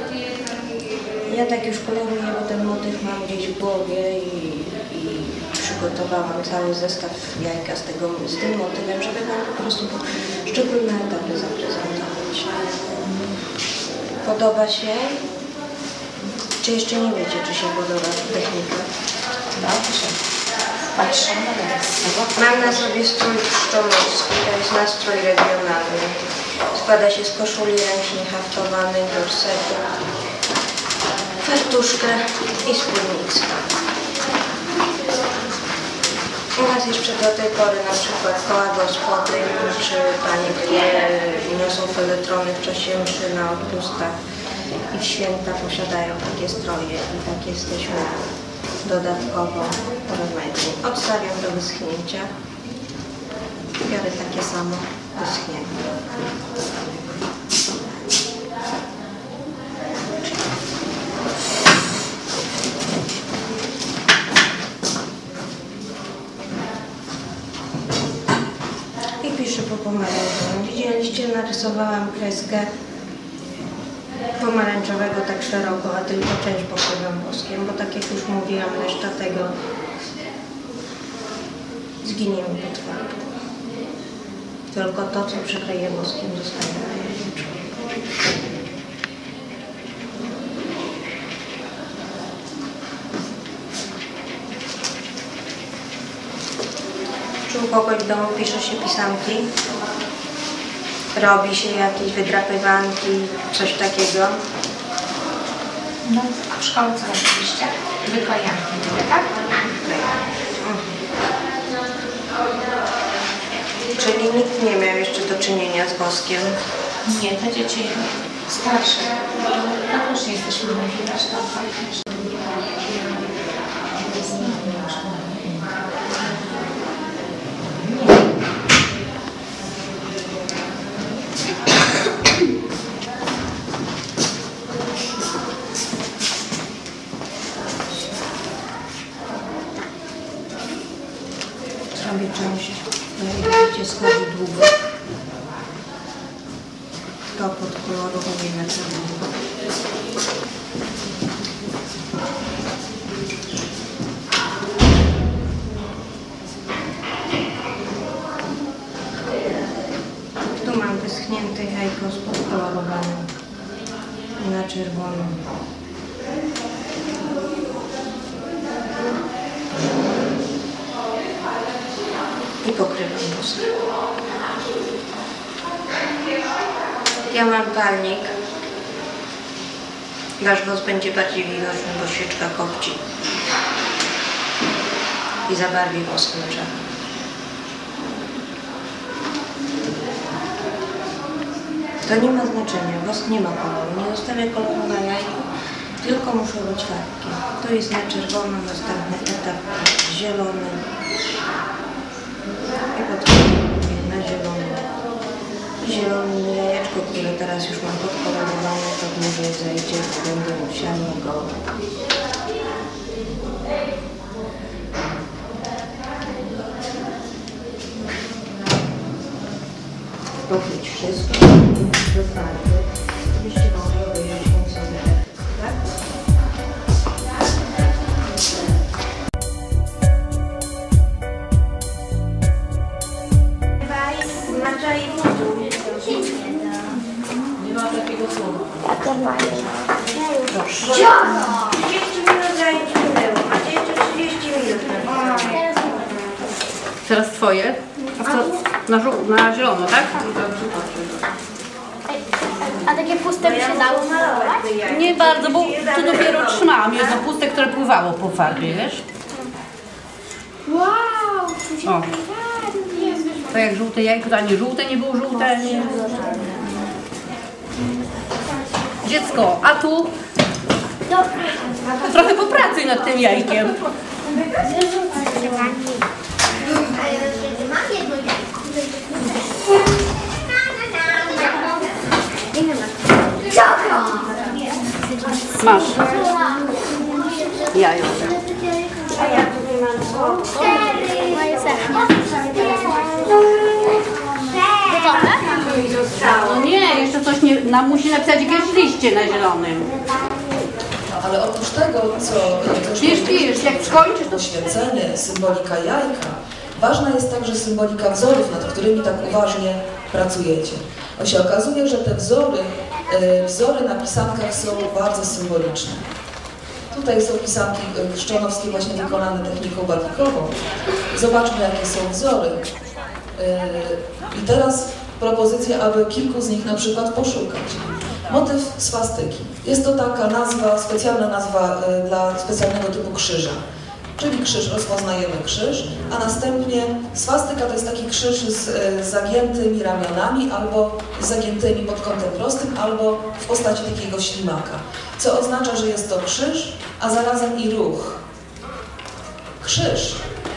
Ja tak już koloruję, bo ten motyw mam gdzieś w głowie i, i przygotowałam cały zestaw jajka z, tego, z tym motywem, żeby nam po prostu szczególne etapy zaprezentować. Podoba się? Czy jeszcze nie wiecie, czy się podoba technika? Dobrze. Patrzymy teraz. Mam na sobie strój pszczołowski, to jest nastrój regionalny. Składa się z koszuli ręcznie haftowanej, dorsetu, fartuszkę i spódnicy. Nas jeszcze do tej pory na przykład koła gospodyń, czy panie, które niosą feletrony w czasie mszy na odpustach i w święta posiadają takie stroje i tak jesteśmy dodatkowo rozmaitni. Odstawiam do wyschnięcia. Biorę takie samo wyschnięte. I piszę po pomarańczowym. Widzieliście, narysowałam kreskę pomarańczowego tak szeroko, a tylko część pokrywam woskiem, bo tak jak już mówiłam, reszta tego zginie mi farbą. Tylko to, co przykleję woskiem, zostaje na jajeczku. Czy u kogoś w domu pisze się pisanki? Robi się jakieś wydrapywanki, coś takiego? No, w szkolce oczywiście. Wyklejamy, tak? Czyli nikt nie miał jeszcze do czynienia z woskiem. Nie, te dzieci starsze. No też jesteśmy na warsztatach. Zrobię no jak widzicie, schodzi długo. To podkolorowanie na czerwono. Tu mam wyschnięte jajko z podkolorowanym na czerwono. Pokrywam woskiem. Ja mam palnik. Wasz włos będzie bardziej widoczny, bo świeczka kopci. I zabarwi wosk na czarno. To nie ma znaczenia. Wosk nie ma koloru. Nie zostawia koloru na jajku, tylko muszą być farbki. To jest na czerwono, następny etap zielony potem na zielony. Zielone jajeczko, które teraz już mam podkolorowane, to dłużej zejdzie, będę musiała go pokryć wszystko do farby. I. Nie ma takiego słowa. 30 minut jeszcze 30 minut. Teraz twoje. A co? Na, żół- na zielono, tak? A takie puste by się dało malować? Nie bardzo, bo tu dopiero trzymałam jedno puste, które pływało po farbie, wiesz? Wow! O. To jak żółte jajko, to ani żółte nie było żółte, ani... Dziecko, a tu trochę popracuj nad tym jajkiem. Mam jedno jajko. Masz. Jajo. Moje Nam musi napisać jakieś liście na zielonym. Ale oprócz tego, co też Pisz, pisz, jak skończysz, to... poświęcenie, symbolika jajka, ważna jest także symbolika wzorów, nad którymi tak uważnie pracujecie. Bo się okazuje, że te wzory, e, wzory na pisankach są bardzo symboliczne. Tutaj są pisanki chrzczonowskie właśnie wykonane techniką batikową. Zobaczmy, jakie są wzory. E, I teraz propozycja, aby kilku z nich na przykład poszukać. Motyw swastyki. Jest to taka nazwa, specjalna nazwa e, dla specjalnego typu krzyża. Czyli krzyż, rozpoznajemy krzyż, a następnie swastyka to jest taki krzyż z e, zagiętymi ramionami albo z zagiętymi pod kątem prostym, albo w postaci takiego ślimaka. Co oznacza, że jest to krzyż, a zarazem i ruch. Krzyż